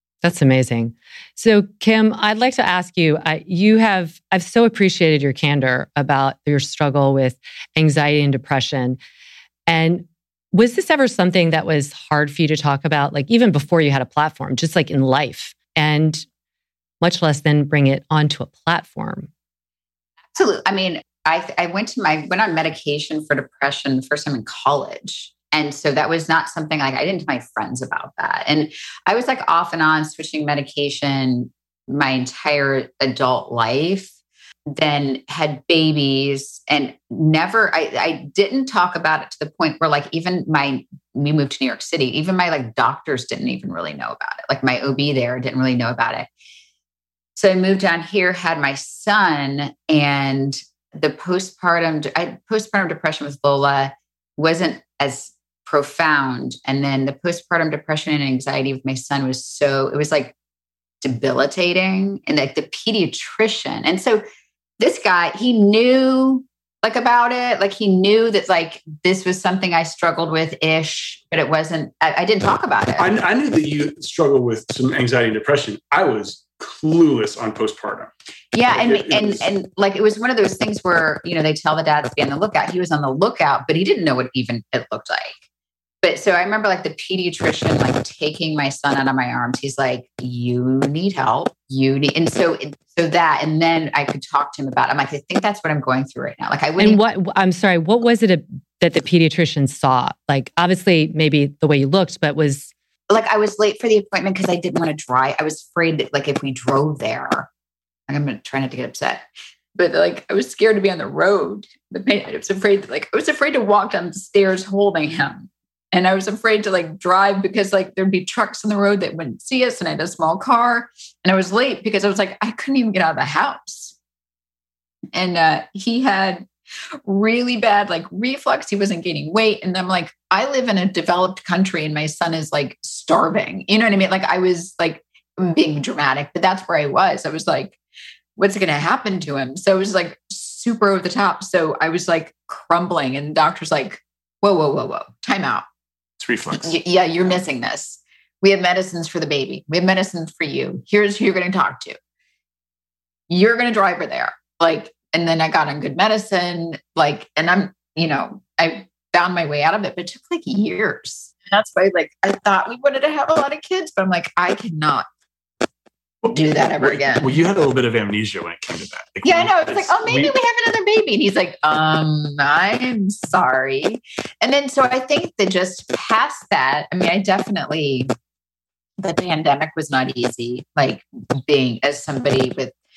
That's amazing. So, Kim, I'd like to ask you I, you have, I've so appreciated your candor about your struggle with anxiety and depression. And was this ever something that was hard for you to talk about, like even before you had a platform, just like in life, and much less than bring it onto a platform? Absolutely. I mean, I, I went to my went on medication for depression the first time in college. And so that was not something like I didn't tell my friends about that. And I was like off and on switching medication my entire adult life then had babies and never I, I didn't talk about it to the point where like even my we moved to new york city even my like doctors didn't even really know about it like my ob there didn't really know about it so i moved down here had my son and the postpartum I, postpartum depression with lola wasn't as profound and then the postpartum depression and anxiety with my son was so it was like debilitating and like the pediatrician and so this guy, he knew like about it. Like he knew that like this was something I struggled with ish, but it wasn't, I, I didn't talk about it. I, I, knew that you struggled with some anxiety and depression. I was clueless on postpartum. Yeah. And, it, it and, was, and like, it was one of those things where, you know, they tell the dads to be on the lookout. He was on the lookout, but he didn't know what even it looked like but so I remember like the pediatrician like taking my son out of my arms. He's like, "You need help. You need," and so so that, and then I could talk to him about. It. I'm like, I think that's what I'm going through right now. Like I wouldn't. And what I'm sorry, what was it a, that the pediatrician saw? Like obviously, maybe the way you looked, but was like I was late for the appointment because I didn't want to drive. I was afraid that like if we drove there, like, I'm gonna try not to get upset but like I was scared to be on the road. I was afraid, like I was afraid to walk down the stairs holding him and I was afraid to like drive because like there'd be trucks on the road that wouldn't see us, and I had a small car, and I was late because I was like I couldn't even get out of the house. And uh, he had really bad like reflux. He wasn't gaining weight, and I'm like, I live in a developed country, and my son is like starving. You know what I mean? Like I was like being dramatic, but that's where I was. I was like, what's going to happen to him? So it was like super over the top. So I was like crumbling, and the doctor's like, whoa, whoa, whoa, whoa, time out it's reflux. Yeah, you're missing this. We have medicines for the baby. We have medicines for you. Here's who you're going to talk to. You're going to drive her there. Like, and then I got on good medicine. Like, and I'm, you know, I found my way out of it, but it took like years. And that's why, like, I thought we wanted to have a lot of kids, but I'm like, I cannot do that ever again. Well, you had a little bit of amnesia when it came to that. Like, yeah, I know. It's like, oh, maybe we, we have another baby. And he's like, um, I'm sorry. And then so I think that just past that, I mean, I definitely the pandemic was not easy. Like being as somebody with,